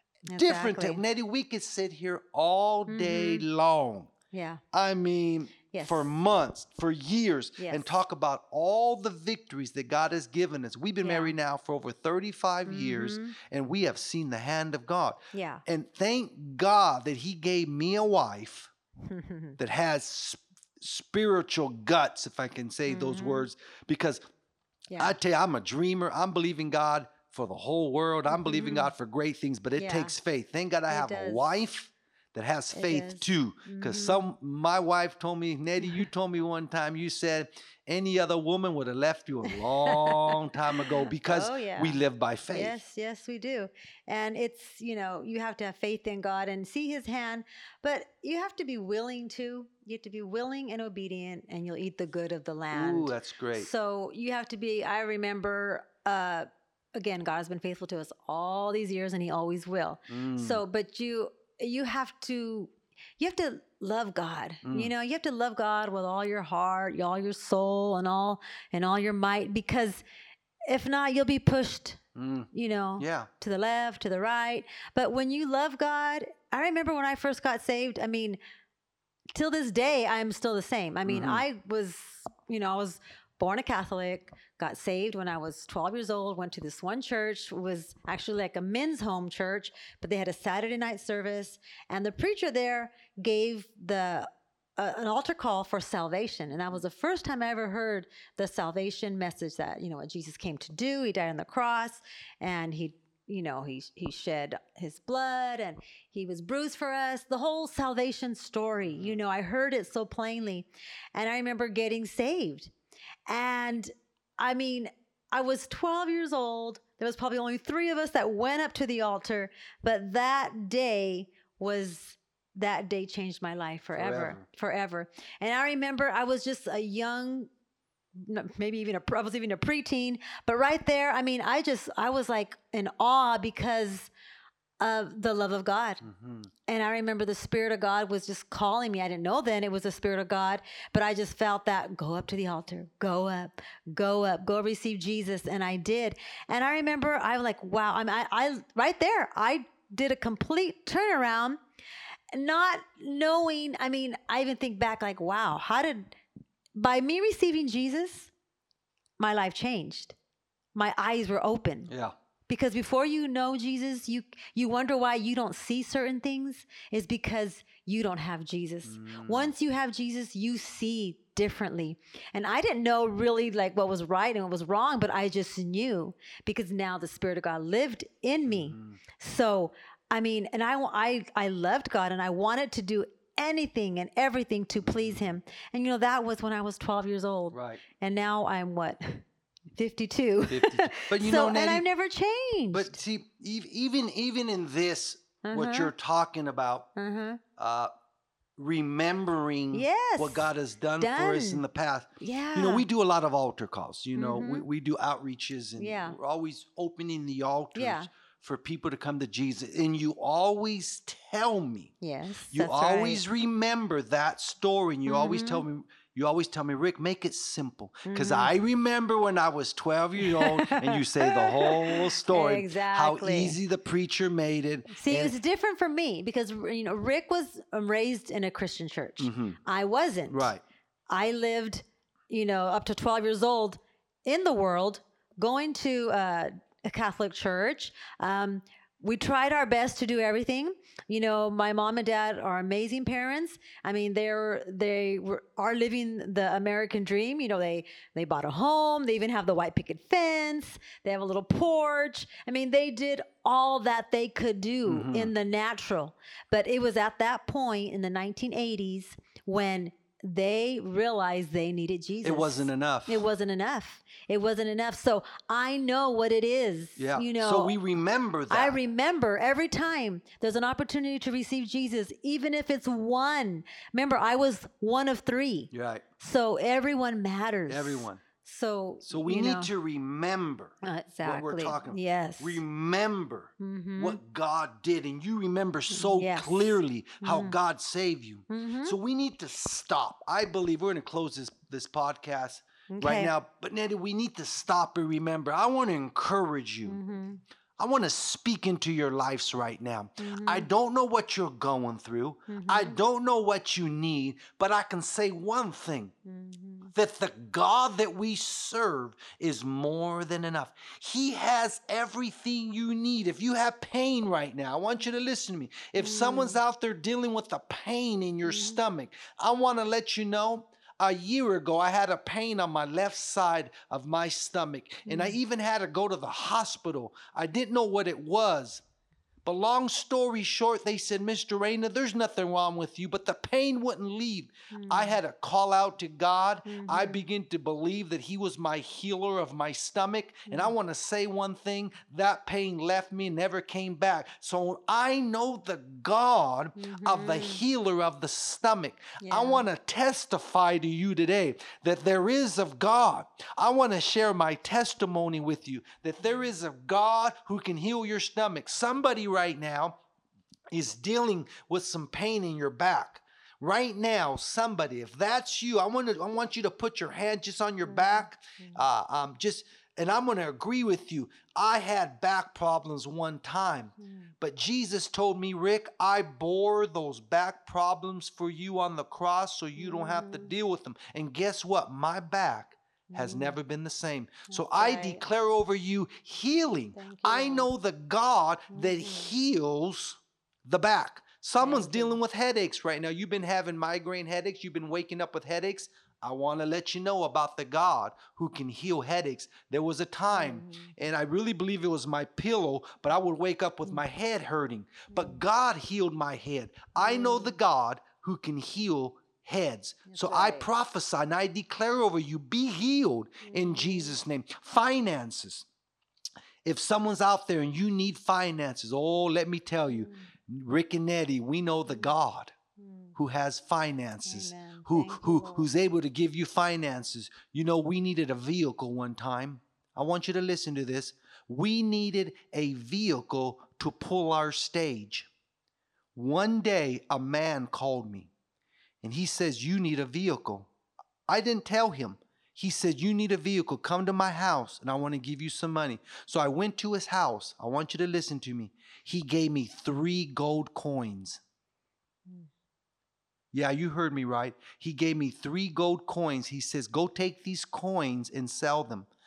Different. Exactly. Nettie, we could sit here all day long. Yeah. I mean, Yes. for months, for years, and talk about all the victories that God has given us. We've been Yeah. married now for over 35 years, Mhm. and we have seen the hand of God. Yeah. And thank God that He gave me a wife that has s- spiritual guts, if I can say those Mhm. words, because yeah. I tell you, I'm a dreamer. I'm believing God for the whole world. I'm believing Mhm. God for great things, but it Yeah. takes faith. Thank God I It have a does. wife that has It faith too. Because Mhm. some my wife told me, Nettie, you told me one time, you said any other woman would have left you a long time ago because Oh, yeah. we live by faith. Yes, yes, we do. And it's, you know, you have to have faith in God and see his hand, but you have to be willing to. You have to be willing and obedient, and you'll eat the good of the land. Ooh, that's great. So you have to be, I remember, uh, again, God has been faithful to us all these years, and he always will. Mm. So, but you, you have to, you have to love God. You Mm. know, you have to love God with all your heart, all your soul, and all and all your might. Because if not, you'll be pushed. Mm. You know, Yeah. to the left, to the right. But when you love God, I remember when I first got saved. I mean, till this day, I'm still the same. I mean, Mhm. I was, you know, I was born a Catholic, got saved when I was 12 years old, went to this one church, was actually like a men's home church, but they had a Saturday night service. And the preacher there gave the a, an altar call for salvation, and that was the first time I ever heard the salvation message that you know what Jesus came to do. He died on the cross, and he you know he he shed his blood and he was bruised for us the whole salvation story you mm-hmm. know i heard it so plainly and i remember getting saved and i mean i was 12 years old there was probably only 3 of us that went up to the altar but that day was that day changed my life forever forever, forever. and i remember i was just a young maybe even a I was even a preteen, but right there, I mean, I just I was like in awe because of the love of God. Mm-hmm. And I remember the Spirit of God was just calling me. I didn't know then it was the Spirit of God, but I just felt that go up to the altar, go up, go up, go receive Jesus. And I did. And I remember I was like, wow, I'm, I, I, right there, I did a complete turnaround, not knowing. I mean, I even think back like, wow, how did, by me receiving Jesus, my life changed. My eyes were open. Yeah. Because before you know Jesus, you you wonder why you don't see certain things is because you don't have Jesus. Mm. Once you have Jesus, you see differently. And I didn't know really like what was right and what was wrong, but I just knew because now the spirit of God lived in me. Mm. So, I mean, and I I I loved God and I wanted to do anything and everything to please him. And you know, that was when I was 12 years old. Right. And now I'm what? 52. 52. But you so, know, and I've never changed. But see, even even in this, uh-huh. what you're talking about, uh-huh. uh, remembering yes. what God has done, done, for us in the past. Yeah. You know, we do a lot of altar calls. You know, mm-hmm. we, we do outreaches and yeah. we're always opening the altars. Yeah for people to come to Jesus. And you always tell me. Yes. You always right. remember that story. And you mm-hmm. always tell me, you always tell me, Rick, make it simple. Because mm-hmm. I remember when I was 12 years old and you say the whole story. Exactly. How easy the preacher made it. See, and- it was different for me because, you know, Rick was um, raised in a Christian church. Mm-hmm. I wasn't. Right. I lived, you know, up to 12 years old in the world, going to uh, a Catholic church. Um, we tried our best to do everything. You know, my mom and dad are amazing parents. I mean, they're they were, are living the American dream. You know, they they bought a home. They even have the white picket fence. They have a little porch. I mean, they did all that they could do mm-hmm. in the natural. But it was at that point in the 1980s when they realized they needed Jesus. It wasn't enough. It wasn't enough. It wasn't enough. So I know what it is. Yeah. You know. So we remember that. I remember every time there's an opportunity to receive Jesus, even if it's one. Remember, I was one of three. Right. So everyone matters. Everyone. So so we need know, to remember uh, exactly. what we're talking about. Yes. Remember mm-hmm. what God did, and you remember so yes. clearly how mm-hmm. God saved you. Mm-hmm. So we need to stop. I believe we're going to close this this podcast okay. right now, but Nettie, we need to stop and remember. I want to encourage you. I want to speak into your lives right now. Mm-hmm. I don't know what you're going through. Mm-hmm. I don't know what you need, but I can say one thing mm-hmm. that the God that we serve is more than enough. He has everything you need. If you have pain right now, I want you to listen to me. If someone's mm. out there dealing with a pain in your mm-hmm. stomach, I want to let you know a year ago, I had a pain on my left side of my stomach, and I mm. even had to go to the hospital. I didn't know what it was. But long story short, they said, Mr. Reyna, there's nothing wrong with you, but the pain wouldn't leave. Mm-hmm. I had to call out to God. Mm-hmm. I began to believe that He was my healer of my stomach. Mm-hmm. And I mm-hmm. want to say one thing that pain left me, and never came back. So I know the God of the mm-hmm. healer of the stomach. Yeah. I want to testify to you today that there is of God. I want to share my testimony with you that there is a God who can heal your stomach. Somebody right now is dealing with some pain in your back. Right now, somebody, if that's you, I want to, I want you to put your hand just on your back. Mm-hmm. Uh, um, just, and I'm going to agree with you. I had back problems one time, mm. but Jesus told me, Rick, I bore those back problems for you on the cross so you mm. don't have to mm. deal with them. And guess what? My back has mm. never been the same. That's so I right. declare over you healing. You. I know the God mm-hmm. that heals the back. Someone's dealing with headaches right now. You've been having migraine headaches. You've been waking up with headaches. I want to let you know about the God who can heal headaches. There was a time, Mhm. and I really believe it was my pillow, but I would wake up with my head hurting. But God healed my head. I know the God who can heal heads. That's so I prophesy and I declare over you be healed in mm. Jesus' name. Finances. If someone's out there and you need finances, oh, let me tell you, mm. Rick and Nettie, we know the mm. God Mm. who has finances, Amen. who Thank who Lord. who's able to give you finances. You know, we needed a vehicle one time. I want you to listen to this. We needed a vehicle to pull our stage. One day a man called me and he says, "You need a vehicle." I didn't tell him. He said, You need a vehicle. Come to my house and I want to give you some money. So I went to his house. I want you to listen to me. He gave me three gold coins. Yeah, you heard me right. He gave me three gold coins. He says, Go take these coins and sell them.